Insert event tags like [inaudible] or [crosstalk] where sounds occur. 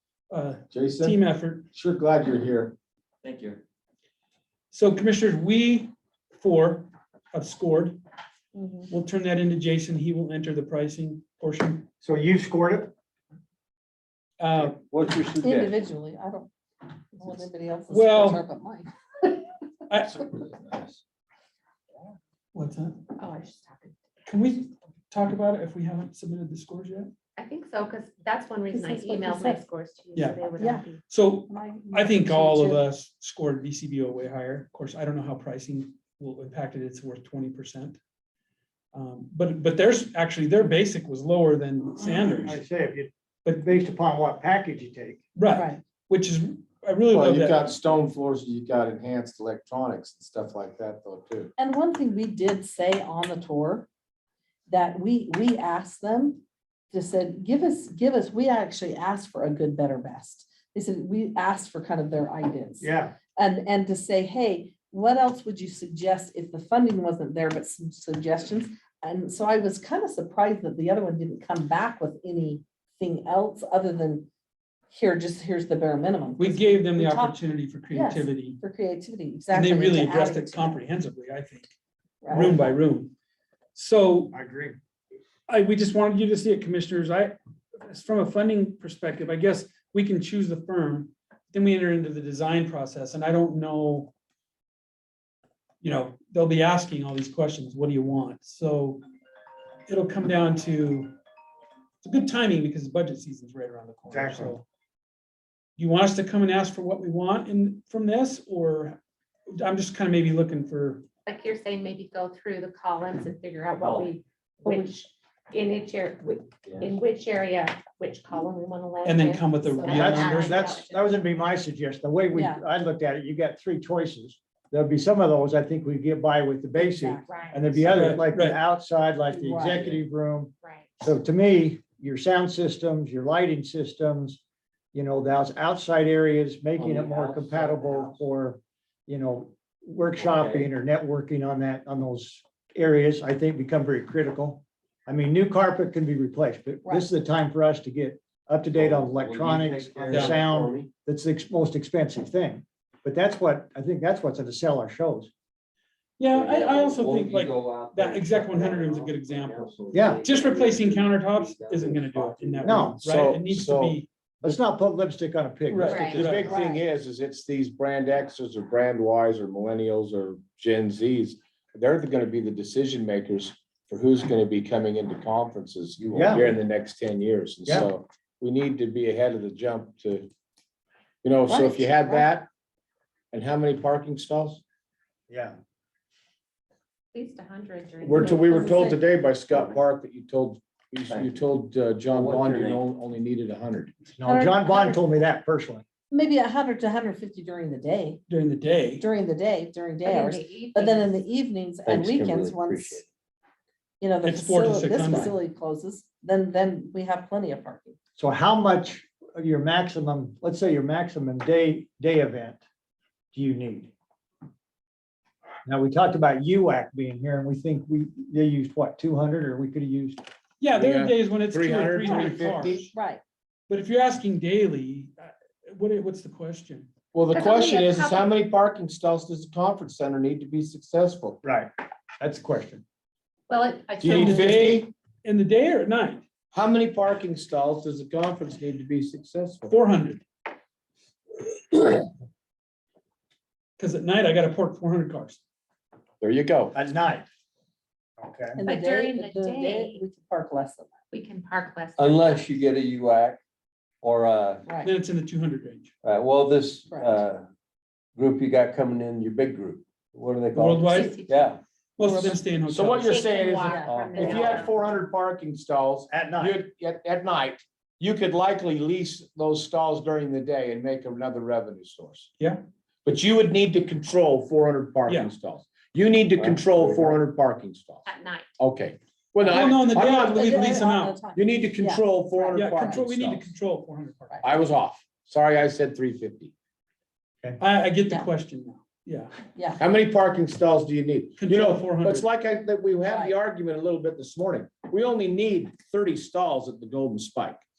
uh, Jason, team effort. sure glad you're here. Thank you. So commissioners, we four have scored. We'll turn that into Jason. He will enter the pricing portion. So you scored it? Uh, What's your suggestion? Individually, I don't. know if anybody else's Well- scores are but mine. What's that? Oh, I was just talking. Can we talk about it if we haven't submitted the scores yet? I think so, because that's one reason I is what you emailed my said. scores to you. Yeah. so they would Yeah. all be- So Mine- I think all of too. us scored VCBO way higher. Of course, I don't know how pricing will impact it. It's worth twenty percent. Um, But, but there's, actually, their basic was lower Mm-hmm. than I Sanders. say, if you, But- but based upon what package you take. Right, Right, which is, I really Well, love you've that. got stone floors, you've got enhanced electronics and stuff like that though too. and one thing we did say on the tour, that we, we asked them, just said, give us, give us, we actually asked for a good, better, best. They said, we asked for kind of their ideas. Yeah, And, and to say, hey, what else would you suggest if the funding wasn't there, but some suggestions? And so I was kind of surprised that the other one didn't come back with anything else other than here, just here's the bare minimum. We gave them the We talked- opportunity for Yes. creativity. For creativity, And exactly. they and really to add addressed it to comprehensively, I think, right? room by room. So I agree. I, we just wanted you to see it, commissioners. I, from a funding perspective, I guess we can choose the firm. Then we enter into the design process and I don't know. You know, they'll be asking all these questions. What do you want? So it'll come down to. It's a good timing because budget season's right around the corner, Exactly. so. You want us to come and ask for what we want in, from this, or I'm just kind of maybe looking for, Like you're saying, maybe go through the columns and figure out what we, What we- which, in each area, in which area, which column we want to land. And then in, come with a so real that- Yeah, That's, that's, that was gonna be my suggestion. The way we, Yeah. I looked at it, you got three choices. There'll be some of those, I think we get by with the basic, Exactly. and Right, there'll be others Right, like the right. outside, like the Right. executive room. right. So to me, your sound systems, your lighting systems, you know, those outside areas, making it more compatible for, you know, workshopping or networking on that, on those areas, I think become very critical. I mean, new carpet can be replaced, but this is the time for us to get up to date on electronics, on Yeah. sound. That's the ex- most expensive thing. But that's what, I think that's what's gonna sell our shows. yeah, I, I also think like. that exec 100 room is a good example. Yeah. Just replacing countertops isn't gonna do it in that. No, room, Right, so- it needs to so- be, Let's not put lipstick on a pig. Let's Right. get The this- big thing is, is it's these brand Xers or brand Ys or millennials or Gen Zs. They're gonna be the decision makers for who's gonna be coming into conferences Yeah. here in the next ten years. And Yeah. so we need to be ahead of the jump to, you know, so if you had that, and how many parking stalls? Yeah. At least a hundred during. We're, the to- we day. were told today by Scott Park that you told, you you told uh, John Bond you on- only needed hundred. No, John Bond told me that personally. Maybe a hundred to hundred fifty during the day, during the day. during the day, during But day in hours, the E evening, but then in the E evenings and Thanks, Kimberly, weekends, once, appreciate it. you know, the It's four to facility, six this hundred. facility closes, then, then we have plenty of parking. So how much of your maximum, let's say your maximum day, day event do you need? Now, we talked about UAC being here and we think we, they used what, two hundred or we could have used, Yeah, there are Yeah. days when it's two or 300, three hundred 350. cars. Right. But if you're asking daily, uh, what, i- what's the question? Well, the There's only question a is, is how couple- many parking stalls does the conference center need to be successful? right, that's the question. Well, it- I. Do you need so- fifty? In the day or at night? How many parking stalls does the conference need to be successful? Four hundred. [clears throat] Cause at night I gotta park four hundred cars. There you go. At night. Okay. And the But day- during the day- We can park less than We can park less. than- Unless you get a UAC or a, that, right? Then it's in the two hundred range. uh, well, this Right. uh, group you got coming in, your big group, what are they called? Worldwide, 60. Yeah, most of them stay in hotels. So what you're Shake saying and is, walk oh. from if the uh, you had hotel. four hundred parking stalls At night. you'd- at, at night, you could likely lease those stalls during the day and make another revenue source. Yeah. But you would need to control four hundred Yeah. parking stalls. You need to Right. control four hundred parking stalls. At night. Okay. Well, Well, no, no, in the I'm day, not- we But lease them all out. the time. you need to control four Yeah, hundred control, we parking need to stalls. control four hundred cars. I was off. Sorry, I said three fifty. I, I get the Yeah. question now. Yeah. Yeah, How many parking stalls do you need? You Control know, 400. it's like I, that we had Right. the argument a little bit this morning. We only need thirty stalls at the Golden Spike.